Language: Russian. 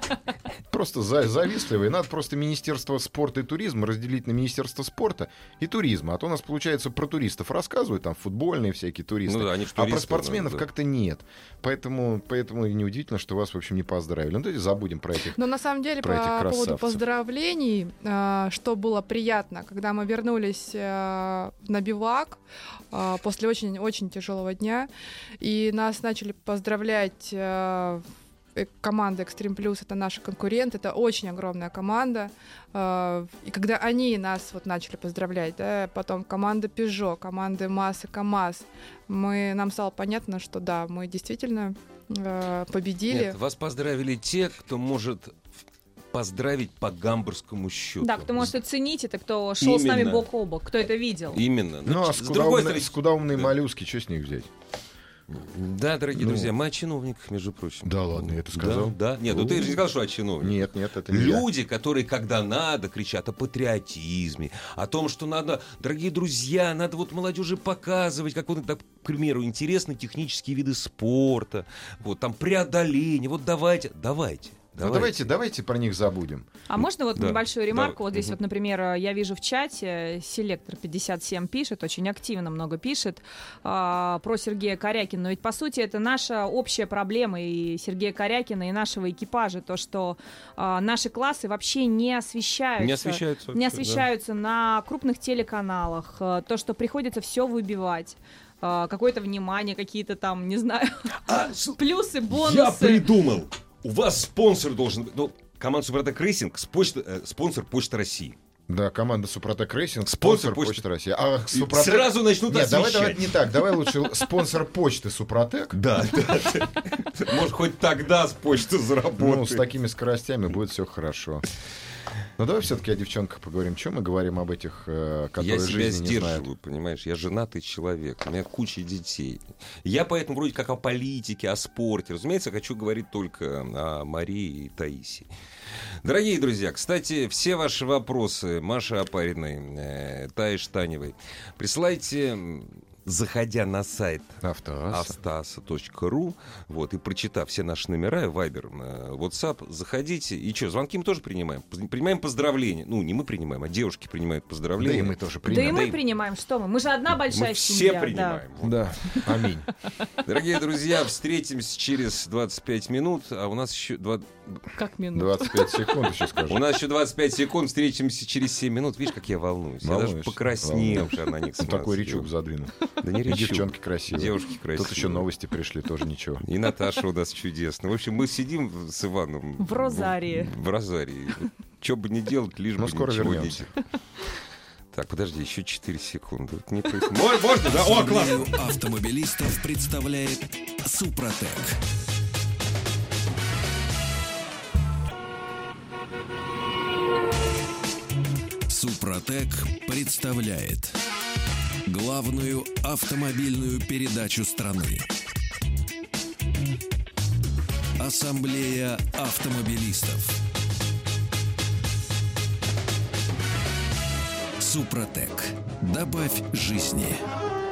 Просто за- завистливые. Надо просто Министерство спорта и туризма разделить на Министерство спорта и туризма. А то у нас, получается, про туристов рассказывают, там футбольные всякие туристы. Ну да, они ж А про туристы, спортсменов да. как-то нет. Поэтому, поэтому и неудивительно, что вас, в общем, не поздравили. Ну, давайте забудем про этих. Но на самом деле Про этих по поводу красавцев. поздравлений, а, что было приятно, когда мы вернулись а, на бивак а, после очень-очень тяжелого дня, и нас начали поздравлять а, э, команда Extreme Plus, это наши конкуренты, это очень огромная команда. А, И когда они нас вот начали поздравлять, да, потом команда Peugeot, команды Масса, КамАЗ, мы, нам стало понятно, что да, мы действительно э, победили. Нет, вас поздравили те, кто может поздравить по гамбургскому счету. Да, кто может оценить это, кто шел с нами Именно. бок о бок, кто это видел. Именно. Ну, а с с куда, другой умные, стороны... с куда умные Да. моллюски, что с них взять? Да, дорогие Ну. друзья, мы о чиновниках, между прочим. Да ладно, я это Да, сказал? Да, нет, ну ты же не сказал, что о чиновниках. Нет, нет, это не я. Ну, Люди, которые, когда надо, кричат о патриотизме, о том, что надо, дорогие друзья, надо вот молодежи показывать, как вот, это, к примеру, интересны технические виды спорта, вот там преодоление, вот давайте, давайте. Ну, давайте. давайте, давайте про них забудем. А можно вот Да. небольшую ремарку? Давай. Вот здесь Мгм. вот, например, э, я вижу в чате, э, Селектор 57 пишет, очень активно много пишет а, про Сергея Корякина. Но ведь, по сути, это наша общая проблема и Сергея Корякина, и нашего экипажа, то, что а, наши классы вообще не освещаются. Не освещаются. не вообще, да. освещаются на крупных телеканалах. э, То, что приходится все выбивать. э, Какое-то внимание, какие-то там, не знаю, А, сл- плюсы, Я бонусы. придумал. У вас спонсор должен быть. Ну, команда Супротек Рейсинг, с почты- э, спонсор Почта России. Да, команда Супротек Рейсинг, Спонсор спонсор, почты. Почта России. А И Супротек... Сразу начнут Нет, давай, давай Ну освещать. не так. Давай лучше л- спонсор почты Супротек. Да, да, да. Может, хоть тогда с почты заработает. Ну, с такими скоростями будет все хорошо. Ну, давай все-таки о девчонках поговорим. Чем мы говорим об этих, э, которые Я себя жизни не знают? сдерживаю, понимаешь? Я женатый человек, у меня куча детей. Я поэтому вроде как о политике, о спорте. Разумеется, хочу говорить только о Марии и Таисе. Дорогие друзья, кстати, все ваши вопросы Маше Апариной, э, Тае Штаневой присылайте, м, заходя на сайт Автоасса. автоаса.ру, вот, и прочитав все наши номера, Вайбер, WhatsApp, заходите, и что, звонки мы тоже принимаем, Поз- принимаем поздравления, ну, не мы принимаем, а девушки принимают Да поздравления. и мы тоже Да и примем. мы принимаем, что мы? Мы же одна большая Мы все семья. да. принимаем. Вот. Да, аминь. Дорогие друзья, встретимся через 25 минут, а у нас еще два- Как минут. 25 секунд еще скажу. Ну. у нас еще 25 секунд, встретимся через 7 минут. Видишь, как я волнуюсь? Я даже Волнуешься, покраснел волнуешься. уже на них Он такой смотрел. речок задвинул. Да не И речу. девчонки красивые. Девушки красивые. Тут еще новости пришли, тоже ничего. И Наташа у нас чудесная. В общем, мы сидим в- с Иваном. В Розарии. В, в Розарии. Что бы ни делать, лишь Ну, бы скоро ничего не вернемся. делать. Так, подожди, еще 4 секунды. Вот не происходит. Мож- Можно, да? О, класс! Ассамблею автомобилистов представляет Супротек. Супротек представляет главную автомобильную передачу страны. Ассамблея автомобилистов. Супротек. Добавь жизни.